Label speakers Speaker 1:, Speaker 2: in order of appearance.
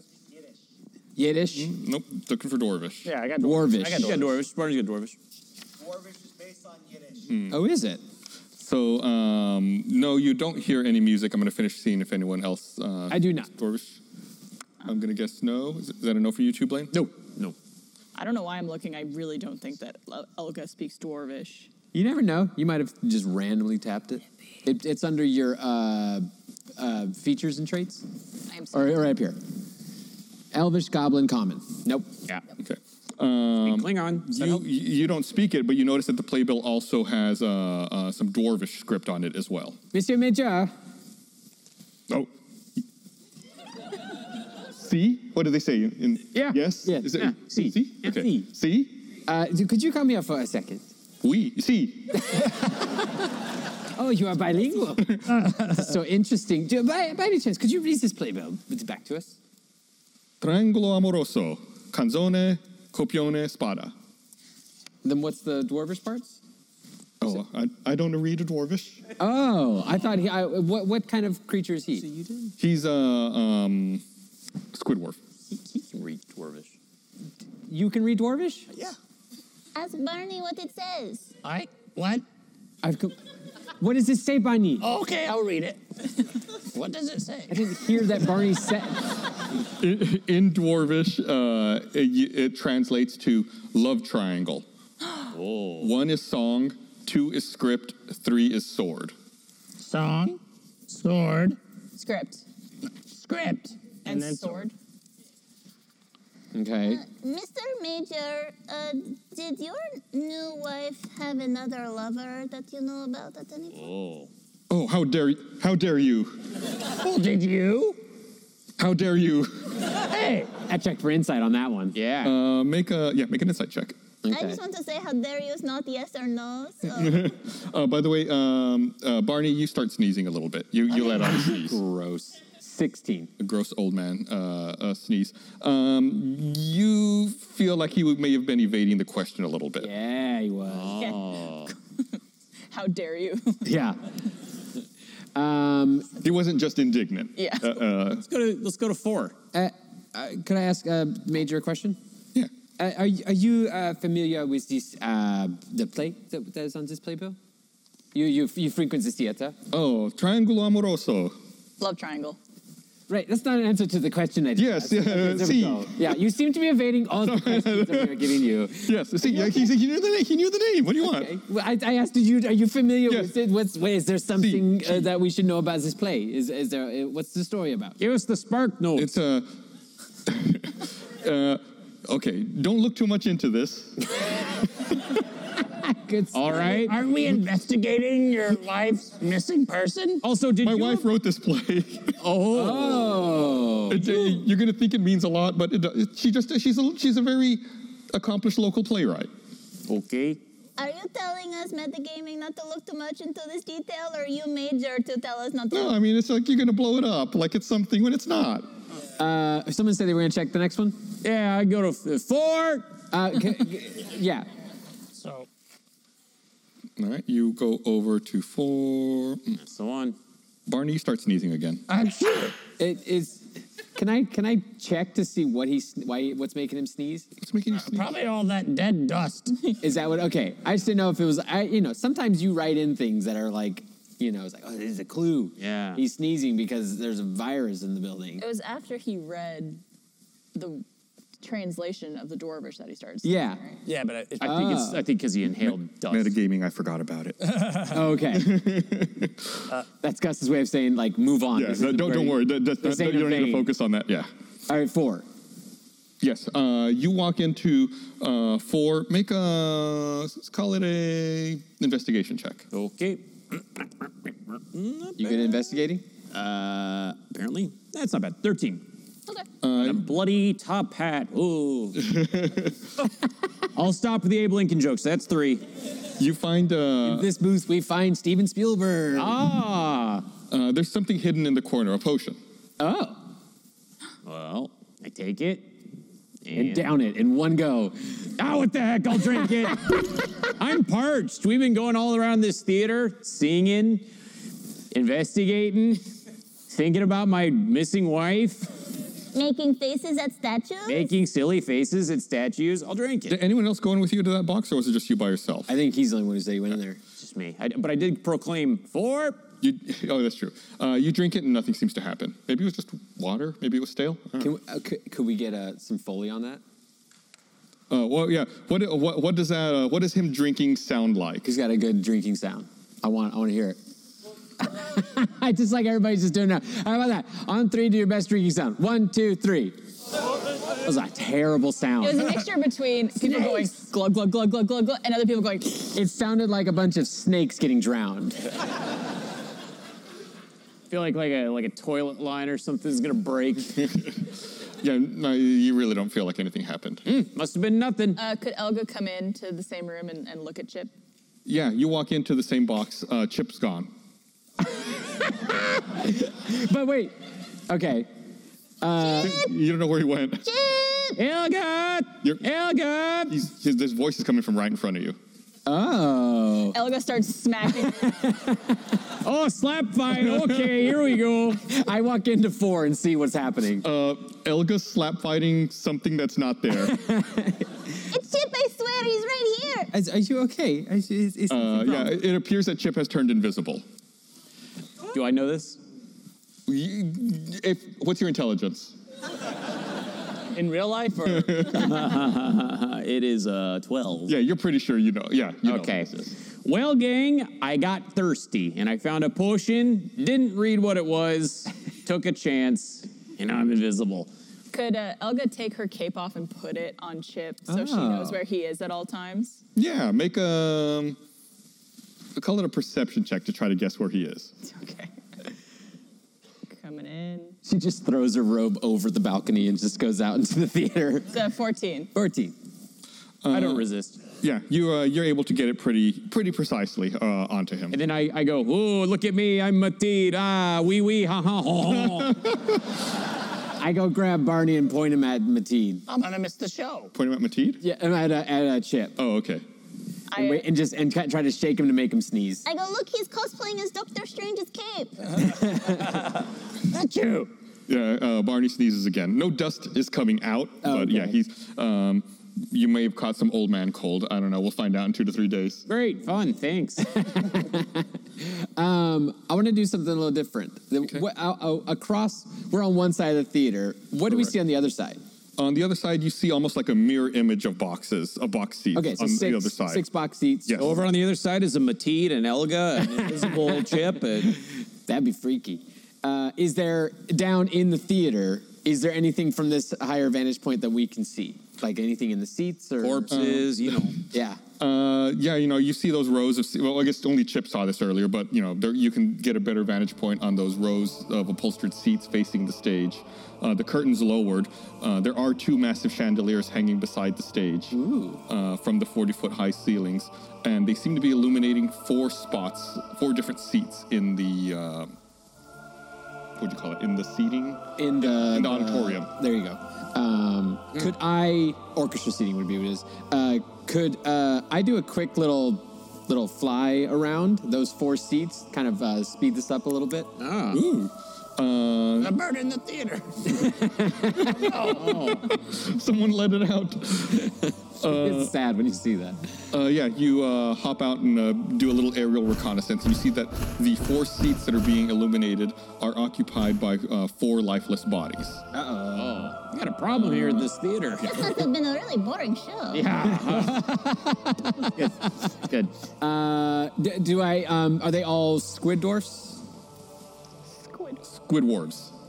Speaker 1: Yiddish?
Speaker 2: Nope. Looking for Dwarvish.
Speaker 3: Yeah, I got
Speaker 1: Dwarvish. I got
Speaker 4: You Hmm? got Dwarvish. Spartan's got Dwarvish.
Speaker 1: Oh, is it?
Speaker 2: So, um, no, you don't hear any music. I'm going to finish seeing if anyone else. Uh,
Speaker 1: I do not.
Speaker 2: Dwarvish. I'm going to guess no. Is, is that a no for you too, Blaine?
Speaker 1: No.
Speaker 4: No.
Speaker 5: I don't know why I'm looking. I really don't think that El- Elga speaks Dwarvish.
Speaker 1: You never know. You might have just randomly tapped it. it it's under your uh, uh, features and traits.
Speaker 5: I am
Speaker 1: Or, or up here. Elvish, Goblin, Common. Nope.
Speaker 4: Yeah.
Speaker 2: Okay. Um,
Speaker 4: Klingon.
Speaker 2: You, you you don't speak it, but you notice that the playbill also has uh, uh, some Dwarvish script on it as well.
Speaker 1: Monsieur Major.
Speaker 2: Oh. See? What do they say? In, in-
Speaker 1: Yeah.
Speaker 2: Yes?
Speaker 1: Yeah.
Speaker 2: Is it,
Speaker 1: Yeah.
Speaker 2: See? See? Okay.
Speaker 1: See.
Speaker 2: See?
Speaker 1: Uh, d- could you come here for a second?
Speaker 2: We. See?
Speaker 1: Oh, you are bilingual. so interesting. Do, by, by any chance, could you read this playbill back to us?
Speaker 2: Triangolo amoroso. Canzone, copione, spada.
Speaker 1: Then what's the dwarvish parts?
Speaker 2: Oh, I, I don't read a Dwarvish.
Speaker 1: Oh, I thought he. I, what what kind of creature is he? So you did.
Speaker 2: He's a um, Squidward.
Speaker 4: He can read Dwarvish.
Speaker 1: You can read dwarvish?
Speaker 3: Yeah.
Speaker 6: Ask Barney what it says.
Speaker 3: I what?
Speaker 1: I've. Com- what does it say, Barney?
Speaker 3: Okay, I'll read it. what does it say?
Speaker 1: I didn't hear that Barney said.
Speaker 2: In, in Dwarvish, uh, it, it translates to love triangle.
Speaker 4: Oh.
Speaker 2: One is song, two is script, three is sword.
Speaker 3: Song, sword,
Speaker 5: Script.
Speaker 3: script,
Speaker 5: And, sword.
Speaker 1: Okay.
Speaker 6: Mr. Major, uh, did your new wife have another lover that you know about at any point?
Speaker 4: Oh.
Speaker 2: Oh, how dare y- how dare you?
Speaker 1: "Oh,
Speaker 3: Well, did you?
Speaker 2: How dare you?
Speaker 3: Hey,
Speaker 1: I checked for insight on that one.
Speaker 4: Yeah.
Speaker 2: Uh, make a yeah, make an insight check.
Speaker 6: I
Speaker 1: Okay.
Speaker 6: just want to say how dare you is not yes or no. So
Speaker 2: Uh, by the way, um, uh, Barney, you start sneezing a little bit. You you let out a sneeze.
Speaker 1: Gross. Sixteen.
Speaker 2: A gross old man uh, uh, sneeze. Um, you feel like he would- may have been evading the question a little bit.
Speaker 1: Yeah, he was.
Speaker 5: How dare you?
Speaker 1: Yeah. Um,
Speaker 2: He wasn't just indignant.
Speaker 5: Yeah.
Speaker 2: Uh, uh,
Speaker 4: Let's go to let's go to four.
Speaker 1: uh, uh, could I ask uh, Major a question?
Speaker 2: yeah.
Speaker 1: Uh, are you, are you uh, familiar with this uh, the play that, that is on this playbill? You you you frequent this theater,
Speaker 2: Oh, triangulo amoroso.
Speaker 5: Love triangle.
Speaker 1: right? That's not an answer to the question I just
Speaker 2: Yes,
Speaker 1: asked.
Speaker 2: yeah,
Speaker 1: Okay, there we
Speaker 2: see.
Speaker 1: go. yeah. You seem to be evading all the questions that we were giving you.
Speaker 2: Yes. See, yeah, he, he knew the name. He knew the name. What do you
Speaker 1: Okay.
Speaker 2: want?
Speaker 1: Well, I, I asked you, are you familiar
Speaker 2: Yes.
Speaker 1: with it? What's wait, is there something uh, that we should know about this play? Is is there uh, what's the story about?
Speaker 4: Give us the spark notes.
Speaker 2: It's a. uh, okay. Don't look too much into this.
Speaker 1: Good
Speaker 4: All right.
Speaker 3: aren't we investigating your wife's missing person?
Speaker 4: Also, did
Speaker 2: My
Speaker 4: you
Speaker 2: wife wrote this play.
Speaker 1: Oh.
Speaker 2: It- uh, you're gonna think it means a lot, but it, it- she just she's a she's a very accomplished local playwright.
Speaker 4: Okay.
Speaker 6: are you telling us metagaming not to look too much into this detail or you major to tell us not to?
Speaker 2: No, I mean it's like you're gonna blow it up like it's something when it's not.
Speaker 1: Uh, someone said they were gonna check the next one.
Speaker 4: Yeah, I go to f- four.
Speaker 1: Uh, c- c- yeah.
Speaker 3: So
Speaker 2: All right, you go over to four. Mm.
Speaker 4: So on.
Speaker 2: Barney starts sneezing again.
Speaker 3: I'm sure.
Speaker 1: It is. Can I can I check to see what he's why what's making him sneeze?
Speaker 2: It's making you sneeze.
Speaker 3: Probably all that dead dust.
Speaker 1: Is that what? Okay, I just didn't know if it was. I you know sometimes you write in things that are like you know it's like oh this is a clue.
Speaker 4: Yeah.
Speaker 1: He's sneezing because there's a virus in the building.
Speaker 5: It was after he read the translation of the Dwarvish that he starts.
Speaker 1: Yeah.
Speaker 3: Yeah, but it,
Speaker 4: I think it's I think because he inhaled dust.
Speaker 1: Metagaming, I forgot about it. okay. Uh, That's Gus's way of saying, like, move on.
Speaker 2: Yeah,
Speaker 1: This
Speaker 2: that-
Speaker 1: isn't
Speaker 2: don't-
Speaker 1: where
Speaker 2: don't
Speaker 1: you-
Speaker 2: worry. That- that-
Speaker 1: this
Speaker 2: that-
Speaker 1: ain't
Speaker 2: you
Speaker 1: a
Speaker 2: don't need to
Speaker 1: vein.
Speaker 2: focus on that, yeah.
Speaker 1: All right, four.
Speaker 2: Yes, uh, you walk into uh, four. Make a let's call it a investigation check.
Speaker 4: Okay.
Speaker 1: You good at investigating?
Speaker 4: Uh, apparently, that's not bad. Thirteen.
Speaker 5: Okay.
Speaker 2: Uh,
Speaker 4: And a bloody top hat. Ooh. I'll stop with the Abe Lincoln jokes. That's three.
Speaker 2: You find uh,
Speaker 1: this booth. We find Steven Spielberg.
Speaker 4: Ah.
Speaker 2: Uh, there's something hidden in the corner. A potion.
Speaker 1: Oh.
Speaker 4: Well, I take it.
Speaker 1: And, down it in one go.
Speaker 4: Ah, what the heck? I'll drink it. I'm parched. We've been going all around this theater, singing, investigating, thinking about my missing wife,
Speaker 6: Making faces at statues?
Speaker 4: making silly faces at statues. I'll drink
Speaker 2: Did
Speaker 4: it.
Speaker 2: anyone else go in with you to that box, or was it just you by yourself?
Speaker 1: I think he's the only one who said he went in there.
Speaker 4: Just me. I, but I did proclaim four.
Speaker 2: You, oh, that's true. Uh, you drink it and nothing seems to happen. Maybe it was just water. Maybe it was stale. I don't
Speaker 1: Can we, uh, could, could we get uh, some Foley on that?
Speaker 2: know. Uh, well, yeah. What, what, what does that? Uh, what does him drinking sound like?
Speaker 1: He's got a good drinking sound. I want I want to hear it. I just like everybody's just doing now. How about that? On three, do your best drinking sound. One, two, three. That was a terrible
Speaker 5: It was a
Speaker 1: sound.
Speaker 5: mixture between people going glug glug glug glug glug glug and other people going.
Speaker 1: It sounded like a bunch of snakes getting drowned.
Speaker 4: I feel like like a like a toilet line or something's gonna break.
Speaker 2: Yeah. No, you really don't feel like anything happened.
Speaker 4: Must have been nothing.
Speaker 5: Uh, could Elga come into the same room and, and look at Chip?
Speaker 2: Yeah. You walk into the same box. Uh, Chip's gone.
Speaker 1: But wait, okay. Uh,
Speaker 2: You don't know where he went.
Speaker 4: Elga!
Speaker 2: You're-
Speaker 4: Elga!
Speaker 2: He's, his, his voice is coming from right in front of you.
Speaker 1: oh,
Speaker 5: Elga starts smacking.
Speaker 4: Oh, slap fight. Okay, here we go.
Speaker 1: I walk into four and see what's happening.
Speaker 2: Uh, Elga's slap fighting something that's not there.
Speaker 6: It's Chip, I swear, he's right here.
Speaker 1: Is- Are, you okay? Is, is, is
Speaker 2: Uh,
Speaker 1: something
Speaker 2: yeah,
Speaker 1: wrong?
Speaker 2: it it appears that Chip has turned invisible.
Speaker 4: Do I know this?
Speaker 2: You- If, what's your intelligence?
Speaker 3: in real life, or
Speaker 4: it is uh, 12.
Speaker 2: Yeah, you're pretty sure you know. Yeah. you know what
Speaker 4: Okay.
Speaker 2: this is.
Speaker 4: Well, gang, I got thirsty and I found a potion, didn't read what it was, took a chance, and now I'm invisible.
Speaker 5: could uh, Elga take her cape off and put it on Chip so she knows
Speaker 1: Oh.
Speaker 5: where he is at all times?
Speaker 2: Yeah, make a. Call it a perception check to try to guess where he is.
Speaker 5: Okay. Coming in.
Speaker 1: She just throws her robe over the balcony and just goes out into the theater.
Speaker 5: So 14.
Speaker 1: 14.
Speaker 4: I don't resist.
Speaker 2: Uh, Yeah, you uh, you're able to get it pretty pretty precisely uh, onto him.
Speaker 4: And then I, I go, oh, look at me, I'm Matit. Ah, wee wee, ha ha ha. ha."
Speaker 1: I go grab Barney and point him at Mateed.
Speaker 3: I'm gonna miss the show.
Speaker 2: Point him at Mateed.
Speaker 1: Yeah, at a, at a chip.
Speaker 2: Oh, okay.
Speaker 5: I,
Speaker 1: and, wait, and just and ca- try to shake him to make him sneeze.
Speaker 6: I go, look, he's cosplaying as Doctor Strange's cape.
Speaker 3: Thank you.
Speaker 2: Yeah, uh, Barney sneezes again. No dust is coming out, but yeah,
Speaker 1: Okay.
Speaker 2: he's. Um, you may have caught some old man cold. I don't know. We'll find out in two to three days.
Speaker 4: Great, fun, thanks.
Speaker 1: Um, I want to do something a little different. The- what- uh, uh, across, we're on one side of the theater. What do we
Speaker 2: Correct.
Speaker 1: see on the other side?
Speaker 2: On the other side, you see almost like a mirror image of boxes, of box seats
Speaker 1: Okay, so
Speaker 2: on
Speaker 1: six,
Speaker 2: the other side.
Speaker 1: six box seats.
Speaker 2: Yes.
Speaker 4: Over on the other side is a Matit and Elga, an invisible chip, and
Speaker 1: That'd be freaky. Uh, is there down in the theater? Is there anything from this higher vantage point that we can see? Like anything in the seats or
Speaker 4: corpses,
Speaker 2: Uh-huh.
Speaker 4: you know.
Speaker 1: Yeah.
Speaker 2: Uh, yeah, you know, you see those rows of. Well, I guess only Chip saw this earlier, but you know, there, you can get a better vantage point on those rows of upholstered seats facing the stage. Uh, the curtains lowered. Uh, there are two massive chandeliers hanging beside the stage Uh, from the 40-foot high ceilings, and they seem to be illuminating four spots, four different seats in the. Uh, what do you call it? In the seating.
Speaker 1: in the,
Speaker 2: in the auditorium.
Speaker 1: there you go. Um, Could I orchestra seating would be what it is. Uh, could uh, I do a quick little little fly around those four seats? Kind of uh, speed this up a little bit.
Speaker 4: Ah.
Speaker 3: The bird in the theater.
Speaker 2: Someone let it out.
Speaker 1: it's sad when you see that.
Speaker 2: Uh, yeah, you uh, hop out and uh, do a little aerial reconnaissance, and you see that the four seats that are being illuminated are occupied by uh, four lifeless bodies.
Speaker 1: Uh oh.
Speaker 4: got a problem here at this theater.
Speaker 6: This must have been a really boring show.
Speaker 4: good. Good.
Speaker 1: Uh, d- do I? Um, are they all squid dwarfs?
Speaker 2: Squid dwarves.